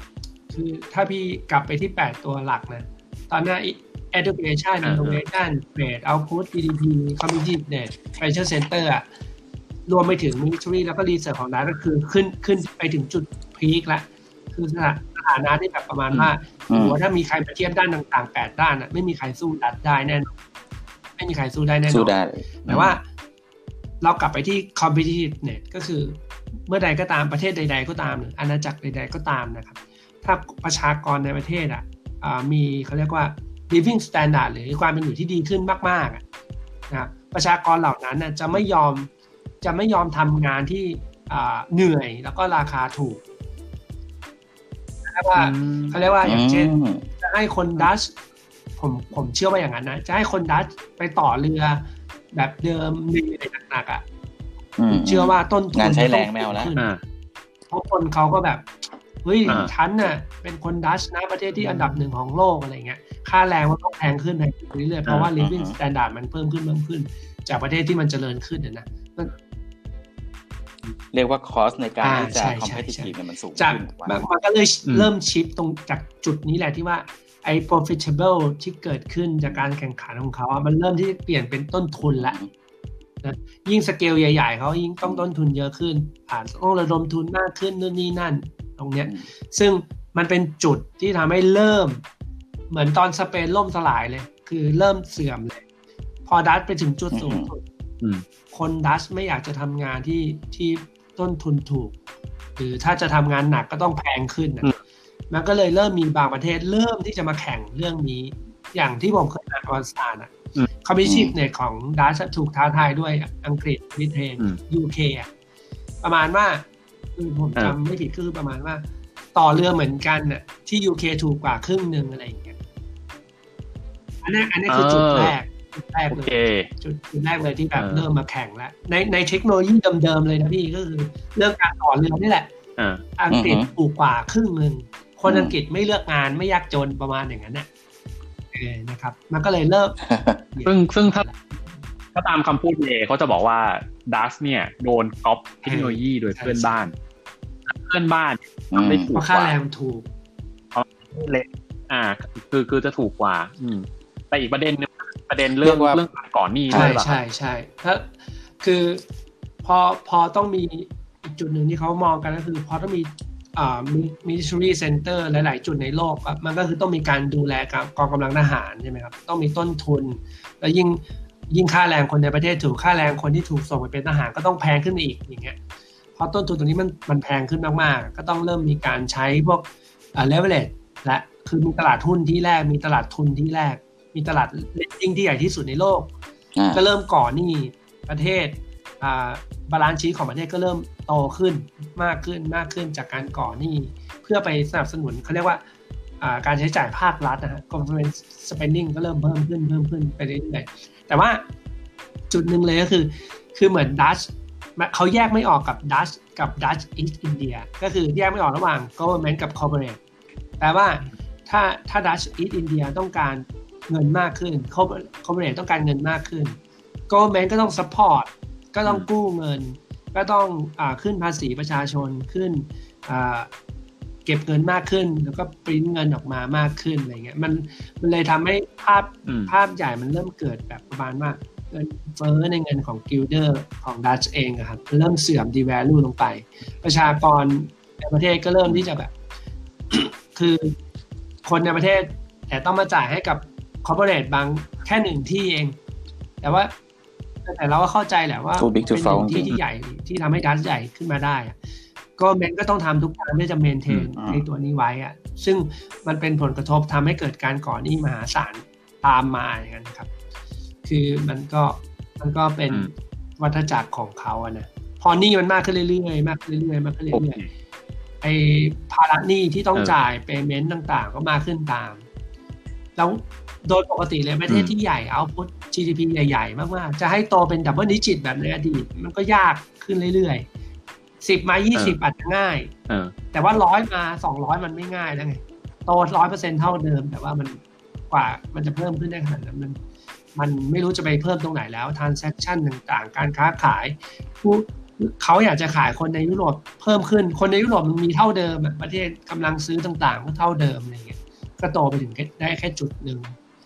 คือถ้าพี่กลับไปที่ 8 ตัวหลักนะ ตอนหน้า education อ่า innovation trade output GDP community net financial center อะรวมไปถึง military แล้วก็ research ของร้านก็คือขึ้นขึ้นไปถึงจุดพีคละคือสถาสถานะที่แบบประมาณว่า อืม โอ้โหถ้ามีใครมาเทียบด้านต่างๆแปดด้านน่ะไม่มีใครสู้ดัดได้แน่นอนไม่มีใครสู้ได้แน่น สู้ อน ได้เลย แต่ว่าเรากลับไปที่ competitive เนี่ยก็คือเมื่อใดก็ตามประเทศใด ๆ ก็ตามหรืออาณาจักรใด ๆ ก็ตามนะครับ ถ้าประชากรในประเทศอ่ะอ่ามีเขาเรียกว่า living standard หรือความเป็นอยู่ที่ดีขึ้นมากๆอะนะครับประชากรเหล่านั้นน่ะจะไม่ยอมจะไม่ยอมทำงานที่อ่าเหนื่อยแล้วก็ราคาถูกนะครับว่าเขาเรียกว่าอย่างเช่น ม จะให้คนดัชผมผมเชื่อว่าอย่างนั้นนะ จะให้คนดัชไปต่อเรือแบบเดิมเหนื่อยหนักๆอ่ะผมเชื่อว่าต้นทุน งานใช้แรงไม่เอาละ ขึ้น อ่า เพราะคนเขาก็แบบเฮ้ย อ่า ฉันน่ะเป็นคนดัชนะประเทศที่อันดับหนึ่งของโลกอะไรเงี้ยค่าแรงมันต้องแพงขึ้นแพงขึ้นเรื่อยๆเพราะว่า living standard มันเพิ่มขึ้นเพิ่มขึ้น จากประเทศที่มันเจริญขึ้นนะนะ เรียกว่าคอสในการ อ่า ที่จะ ใช่ คอม ใช่ เพลติ ใช่ ทีฟเนี่ยมันสูง จาก ขึ้นว่า มันก็เลย อืม เริ่มชิปตรงจากจุดนี้แหละที่ว่าไอ้ profitable ที่เกิดขึ้นจากการแข่งขันของเขาอะมันเริ่มที่จะเปลี่ยนเป็นต้นทุนละ ยิ่งสเกลใหญ่ ๆ เขายิ่งต้องต้นทุนเยอะขึ้นอ่าต้องระดมทุนมากขึ้นนู่นนี่นั่น ตรงเนี้ย อืม ซึ่งมันเป็นจุดที่ทำให้เริ่ม เหมือนตอนสเปนล่มสลายเลย คือเริ่มเสื่อมเลย พอดัชไปถึงจุดสูงสุด อืม คนดัชไม่อยากจะทำงานที่ที่ต้นทุนถูก หรือถ้าจะทำงานหนักก็ต้องแพงขึ้นนะ อืม มันก็เลยเริ่มมีบางประเทศเริ่มที่จะมาแข่งเรื่องนี้ อย่างที่ผมเคยอ่านประวัติศาสตร์อะคอมมิชชีพเนี่ยของดัชถูกท้าทายด้วยอังกฤษบริเตน อืม ยูเคอะประมาณว่าคือผม อ่า จำไม่ผิดคือประมาณว่า ต่อเรือเหมือนกันน่ะ ที่ยูเคถูกกว่าครึ่งหนึ่งอะไรอย่างเงี้ยอันนี้อันนี้คือจุดแรกจุดแรก โอ เล เค ยจุดจุดแรกเลยที่แบบ เออ เริ่มมาแข่งแล้วในในเทคโนโลยีเดิมๆเลยนะพี่ก็คือเรื่องการต่อเรือนี่แหละ อ่า อังกฤษ อือฮึ ถูกกว่าครึ่งหนึ่งคน อืม อังกฤษไม่เลือกงานไม่ยากจนประมาณอย่างนั้นน่ะเออนะครับ มันก็เลยเริ่ม ซึ่งซึ่งถ้าถ้าตามคำพูดเลยเขาจะบอกว่าดัสเนี่ย โดนก๊อปเทคโนโลยีโดยเพื่อนบ้าน เพื่อนบ้าน อืม ไม่ถูกเพราะ ก ค่า ว่า แรงมันถูก เละอ่า คือคือจะถูกกว่า อืม แต่อีกประเด็นหนึงประเด็น เรี เรื่อง ยกว่า เรื่องก่อนหนี้ด้ ใช่ วยป่ะครับ ใช่ใช่ถ้าคือพอพอต้องมีอีกจุดหนึ่งที่เขามองกันก็คือ พอต้องมีอ่ามิลิเทอรี่เซ็นเตอร์หลาย ๆ จุดในโลกครับมันก็คือต้องมีการดูแลกับกองกำลังทหารใช่ไหมครับ ต้องมีต้นทุน แล้วยิ่งยิ่งค่าแรงคนในประเทศถูกค่าแรงคนที่ถูกส่งไปเป็นทหารก็ต้องแพงขึ้นอีกอย่างเงี้ยพอต้นทุนตรงนี้มันมันแพงขึ้นมากๆ ก็ต้องเริ่มมีการใช้พวกเลเวลเลตและคือมีตลาดหุ้นที่แรกมีตลาดทุนที่แรก มีตลาดเลนดิ้งที่ใหญ่ที่สุดในโลก อ่า ก็เริ่มก่อนหนี่ประเทศบาลานซ์ชีของประเทศก็เริ่มโตขึ้นมากขึ้นมากขึ้นจากการก่อนหนี่ เพื่อไปสนับสนุนเขาเรียกว่าอ่าการใช้จ่ายภาครัฐนะฮะ government spending ก็เริ่มเพิ่มขึ้นเพิ่มขึ้นไปเรื่อยๆแต่ว่าจุดหนึ่งเลยก็คือ คือเหมือนดัชเขาแยกไม่ออกกับดัชกับดัชอีสอินเดียก็คือแยกไม่ออกระหว่าง government กับ corporate แต่ว่าถ้าถ้าดัชอีสอินเดียต้องการเงินมากขึ้น corporate ต้องการเงินมากขึ้น government ก็ต้อง support ก็ต้อง อืม กู้เงิน ก็ต้องอาขึ้นภาษีประชาชนขึ้นอ่าเก็บเงินมากขึ้น แล้วก็ปริ้นเงินออกมามากขึ้นอะไรเงี้ยมันมันเลยทำให้ภาพ อืม ภาพใหญ่มันเริ่มเกิดแบบประมาณว่าเงินเฟ้อในเงินของกิลเดอร์ของดัชเองอะครับเริ่มเสื่อมดีแวลูลงไป ประชากรในประเทศก็เริ่มที่จะแบบ คือคนในประเทศ แต่ต้องมาจ่ายให้กับคอร์ปอเรทบางแค่หนึ่งที่เอง แต่ว่า แต่เราก็เข้าใจแหละว่า Too big to fail เป็นหนึ่งที่ จริงๆ ที่ใหญ่ที่ทำให้ดัชใหญ่ขึ้นมาได้อะ ก็เมนก็ต้องทำทุกทางเพื่อจะเมนเทน อืม ในตัวนี้ไว้อะซึ่งมันเป็นผลกระทบทำให้เกิดการก่อหนี้มหาศาลตามมาอย่างนั้นครับ คือมันก็มันก็เป็น อืม วัฏจักรของเขาอะนะพอหนี้มันมากขึ้นเรื่อยๆมากขึ้นเรื่อยๆมากขึ้น โอ เรื่ เค อยๆไอภาระหนี้ที่ต้อง เออ จ่ายเปเมนต์ต่างๆ ก็มากขึ้นตาม แล้วโดยปกติเลยประเทศ อืม ที่ใหญ่เอาพุท GDP ใหญ่ๆ มากๆ จะให้โตเป็นดับเบิลดิจิตแบบในอดีตมันก็ยากขึ้นเรื่อยๆสิบมายี่สิบอาจจะง่าย เออ แต่ว่าร้อยมาสองร้อยมันไม่ง่ายแล้วไงโตร้อยเปอร์เซ็นเท่าเดิม แต่ว่ามันกว่ามันจะเพิ่มขึ้นได้ขนาดนั้นมันมันไม่รู้จะไปเพิ่มตรงไหนแล้ว transaction ต่างๆ การค้าขายผู้เขาอยากจะขายคนในยุโรปเพิ่มขึ้นคนในยุโรปมันมีเท่าเดิมอะประเทศกำลังซื้อต่างๆ ก็เท่าเดิมอะไรเงี้ยก็โตไปถึงแค่ได้แค่จุดหนึ่ง